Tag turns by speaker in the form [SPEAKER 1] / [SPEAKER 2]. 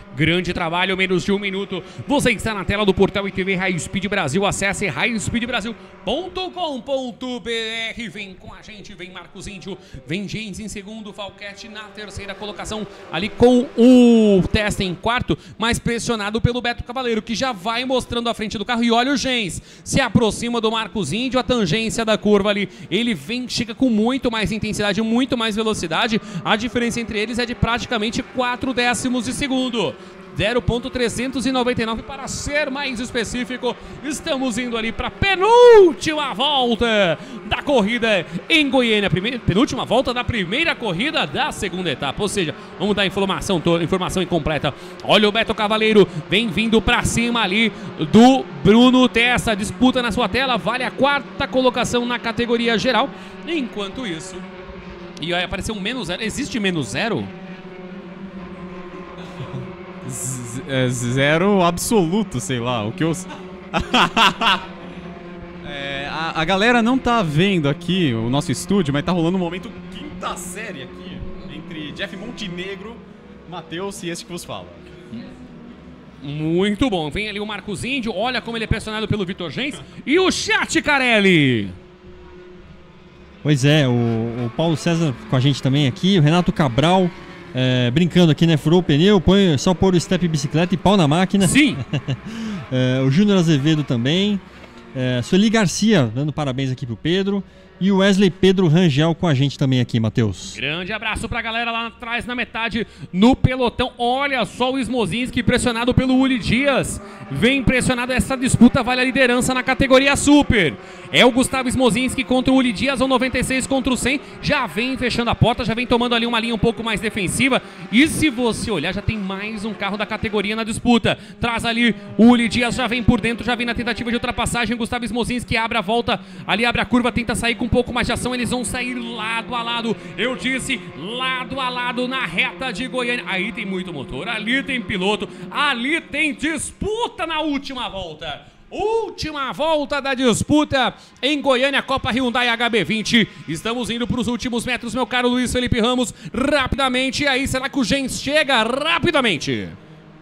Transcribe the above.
[SPEAKER 1] Grande trabalho, menos de um minuto. Você está na tela do portal ITV Raio Speed Brasil. Acesse raiospeedbrasil.com.br. Vem com a gente, vem Marcos Índio, vem James em segundo, Falquete na terceira colocação, ali com o teste em quarto, mas pressionado pelo Beto Cavaleiro, que já vai mostrando a frente do carro. E olha o Gens, se aproxima do Marcos Índio, a tangência da curva ali. Ele vem, chega com muito mais intensidade, muito mais velocidade. A diferença entre eles é de praticamente 4 décimos de segundo. 0.399 para ser mais específico. Estamos indo ali para penúltima volta da corrida em Goiânia, primeira, penúltima volta da primeira corrida da segunda etapa. Ou seja, vamos dar informação toda, informação incompleta. Olha o Beto Cavaleiro, vem vindo para cima ali do Bruno Tessa. Disputa na sua tela, vale a quarta colocação na categoria geral. Enquanto isso, e aí apareceu um menos zero. Existe menos zero?
[SPEAKER 2] É, zero absoluto, sei lá. O que eu. é, a, a, galera não tá vendo aqui o nosso estúdio, mas tá rolando um momento quinta série aqui entre Jeff Montenegro, Matheus e esse que vos fala.
[SPEAKER 1] Muito bom. Vem ali o Marcos Índio, olha como ele é pressionado pelo Vitor Gens. e o chat, Carelli!
[SPEAKER 3] Pois é, o, o Paulo César com a gente também aqui, o Renato Cabral é, brincando aqui, né? Furou o pneu, põe só pôr o step bicicleta e pau na máquina.
[SPEAKER 1] Sim!
[SPEAKER 3] é, o Júnior Azevedo também. É, Sueli Garcia, dando parabéns aqui pro Pedro. E o Wesley Pedro Rangel com a gente também aqui, Matheus.
[SPEAKER 1] Grande abraço pra galera lá atrás, na metade, no pelotão. Olha só o Smozinski pressionado pelo Uli Dias. Vem pressionado, essa disputa vale a liderança na categoria Super. É o Gustavo Smozinski contra o Uli Dias, ou 96 contra o 100. Já vem fechando a porta, já vem tomando ali uma linha um pouco mais defensiva. E se você olhar, já tem mais um carro da categoria na disputa. Traz ali o Uli Dias, já vem por dentro, já vem na tentativa de ultrapassagem. Gustavo Smozinski abre a volta, ali abre a curva, tenta sair com pouco mais de ação, eles vão sair lado a lado. Eu disse lado a lado na reta de Goiânia. Aí tem muito motor, ali tem piloto, ali tem disputa na última volta. Última volta da disputa em Goiânia, Copa Hyundai HB20. Estamos indo para os últimos metros, meu caro Luiz Felipe Ramos. Rapidamente, aí, será que o Gens chega rapidamente?